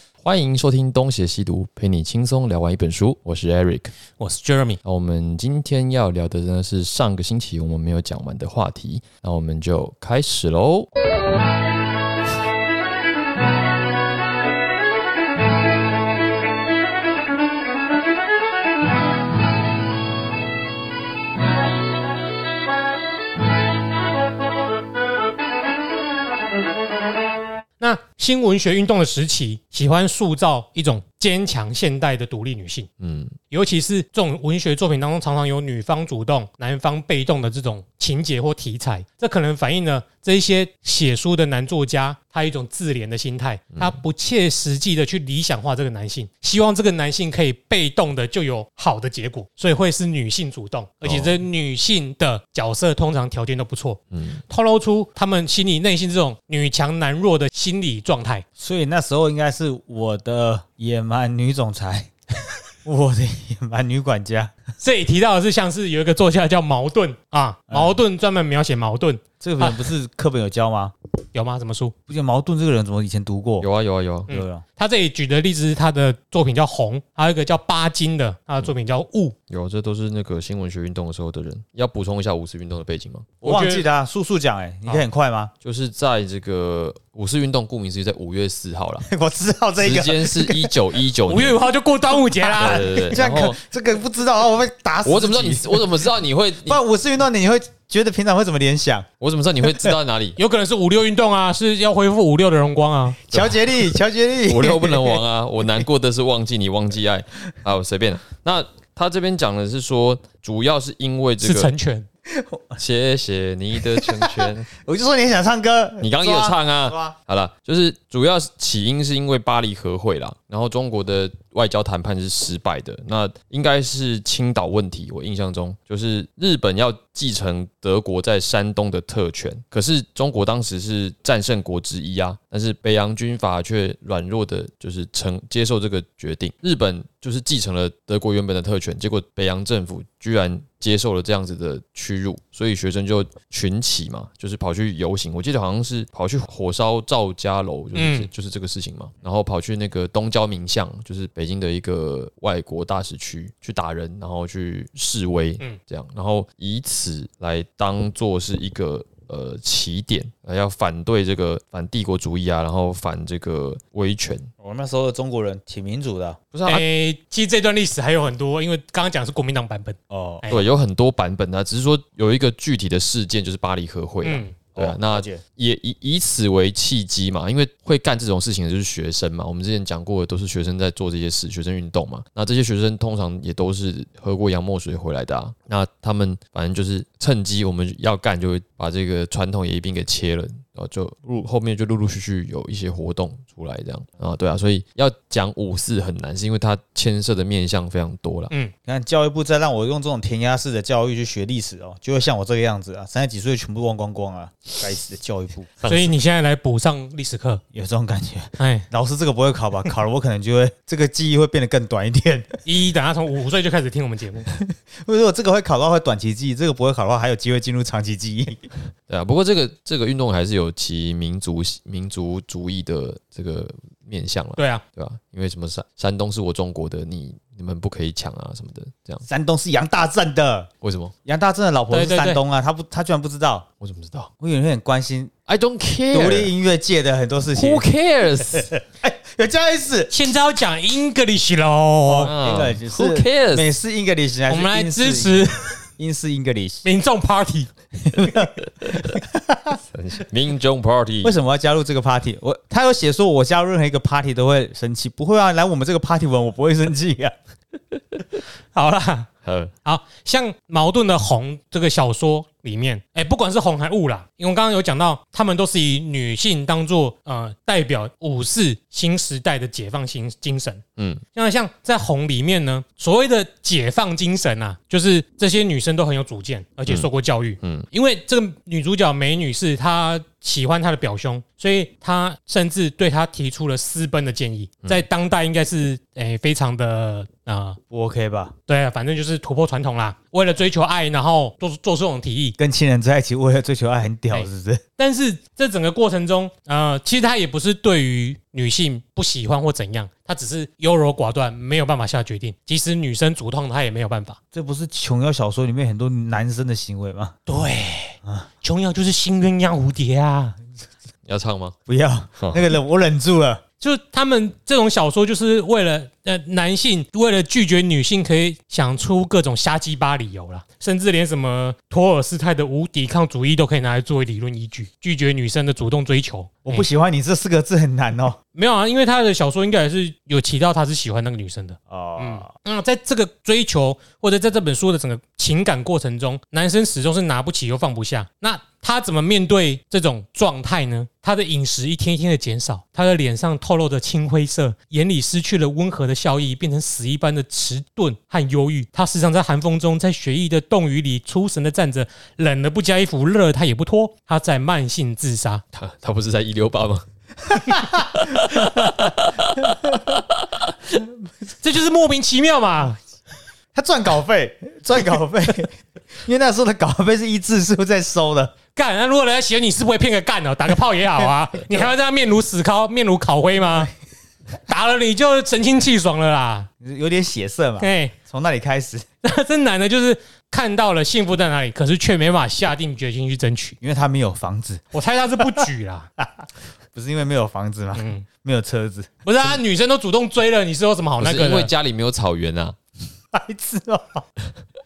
欢迎收听《东邪西毒》，陪你轻松聊完一本书。我是 Eric。我是 Jeremy，那我们今天要聊的呢是上个星期我们没有讲完的话题，那我们就开始喽。那新文学运动的时期，喜欢塑造一种坚强现代的独立女性，嗯，尤其是这种文学作品当中，常常有女方主动、男方被动的这种情节或题材，这可能反映了这一些写书的男作家他一种自怜的心态，他不切实际的去理想化这个男性，希望这个男性可以被动的就有好的结果，所以会是女性主动，而且这女性的角色通常条件都不错，嗯透露出他们心里内心这种女强男弱的心理状态。所以那时候应该是我的野蛮女总裁， 我的野蛮女管家。这里提到的是，像是有一个作家叫茅盾啊，嗯茅盾专门描写矛盾，这个人不是课本有教吗？有吗？什么书？不记得矛盾这个人怎么以前读过？有啊有啊有啊，嗯有有。他这里举的例子是他的作品叫《红》，还有一个叫巴金的，他的作品叫《雾》。有啊，这都是那个新文学运动的时候的人。要补充一下五四运动的背景吗？我我忘觉得记了、啊，速速讲，哎，你可以很快吗？ 就是在这个五四运动，顾名思义，在五月四号啦，我知道这时个，间是一九一九五月年五。号就过端午节啦，？嗯对对对， 这然样后可这个不知道啊，我被打死。我怎么知道你？？我怎么知道你会？你不然我是运动你，你会觉得平常会怎么联 想？我怎么知道你会知道哪里有可能是五六运动啊，是要恢复五六的荣光啊。乔杰利，乔杰利， 我六不能亡啊！ 我难过的是忘记你，忘记爱。好，随便。那他这边讲的是说，主要是因为这是个成全，谢谢你的成 全。我就说你很想唱歌，你刚刚也有唱啊。吗？好了，就是主要是起因是因为巴黎和会啦，然后中国的外交谈判是失败的，那应该是青岛问题。我印象中就是日本要继承德国在山东的特权，可是中国当时是战胜国之一啊，但是北洋军阀却软弱的，就是承接受这个决定。日本就是继承了德国原本的特权，结果北洋政府居然接受了这样子的屈辱，所以学生就群起嘛，就是跑去游行。我记得好像是跑去火烧赵家楼，就是、嗯就是这个事情嘛。然后跑去那个东交民巷，就是北京的一个外国大使区去打人，然后去示威，嗯这样，然后以此来当做是一个。呃，起点呃要反对这个反帝国主义啊，然后反这个威权，我那时候的中国人挺民主的哦不是啊啊诶，其实这段历史还有很多，因为刚刚讲的是国民党版本。哦。哎对，有很多版本啊，只是说有一个具体的事件就是巴黎和会啊，嗯，对啊哦，那了解也以以此为契机嘛，因为会干这种事情的就是学生嘛。我们之前讲过的都是学生在做这些事，学生运动嘛。那这些学生通常也都是喝过洋墨水回来的啊。那他们反正就是趁机我们要干，就会把这个传统也一并给切了。然后就陆后面就陆陆续续有一些活动出来，这样啊，对啊，所以要讲五四很难，是因为它牵涉的面向非常多啦。你看教育部再让我用这种填鸭式的教育去学历史哦，就会像我这个样子啊，三十几岁全部忘光光啊，该死的教育部所以你现在来补上历史课，有这种感觉。哎，老师这个不会考吧？考了我可能就会这个记忆会变得更短一点。一一等他从五岁就开始听我们节目，如果这个会考的话，会短期记忆；这个不会考的话，还有机会进入长期记忆。对啊，不过这个这个运动还是有其民族民族主义的这个面向了，对啊，对吧、因为什么山山东是我中国的，你你们不可以抢啊什么的，这样 山东是杨大正的，为什么？杨大正的老婆是对对对山东啊，他不，他居然不知道。我怎么知道我有点关心？I don't 独立 care。音乐界的很多事情 Who，cares？ 有这样意思。现在要讲 English 喽，嗯那个只是 Who cares？美式 English 哦还是我们来英式支持英式 English？民众 Party。民众 party 为什么要加入这个 party？我他有写说，我加入任何一个 party 都会生气，不会啊，来我们这个 party 玩我不会生气啊。好啦，呃，好像矛盾的《红》这个小说里面，哎、不管是红还雾啦，因为我刚刚有讲到，他们都是以女性当做呃代表武士新时代的解放精精神。嗯，那像在《红》里面呢，所谓的解放精神啊，就是这些女生都很有主见，而且受过教育。嗯嗯因为这个女主角梅女士她喜欢她的表兄，所以她甚至对她提出了私奔的建议，嗯在当代应该是诶、非常的呃 不 OK 吧？对，啊反正就是突破传统啦。为了追求爱，然后做做出这种提议，跟亲人在一起为了追求爱很屌，哎是不是？但是这整个过程中，呃，其实他也不是对于女性不喜欢或怎样，他只是优柔寡断，没有办法下决定。即使女生主动，他也没有办法。这不是琼瑶小说里面很多男生的行为吗？对，啊琼瑶就是新鸳鸯蝴蝶啊，要唱吗？不要，那个忍我忍住了。就他们这种小说，就是为了呃男性为了拒绝女性，可以想出各种瞎鸡巴理由啦，甚至连什么托尔斯泰的无抵抗主义都可以拿来作为理论依据，拒绝女生的主动追求。哎我不喜欢你这四个字很难哦。没有啊，因为他的小说应该也是有提到他是喜欢那个女生的。嗯哦，那在这个追求或者在这本书的整个情感过程中，男生始终是拿不起又放不下。那他怎么面对这种状态呢？他的饮食一天一天的减少，他的脸上透露着青灰色，眼里失去了温和的笑意，变成死一般的迟钝和忧郁。他时常在寒风中，在雪意的冻雨里出神的站着，冷了不加衣服，热了他也不脱。他在慢性自杀。他他不是在一六八吗？这就是莫名其妙嘛。他赚稿 费，赚稿费， 因为那时候的稿费是一字数在收的。干，那如果人家喜欢你，是不会骗个干哦，打个炮也好啊，你还要这样面如死烤面如烤灰吗？打了你就神清气爽了啦。有点血色嘛， 哎，从那里开始，那这男的就是看到了幸福在哪里，可是却没法下定决心去争取。因为他没有房子，我猜他是不举啦，不是因为没有房子嘛，嗯，没有车子， 不是啊，女生都主动追了，你是有什么好哦不那是个因为的？家里没有草原啊。白痴 哦。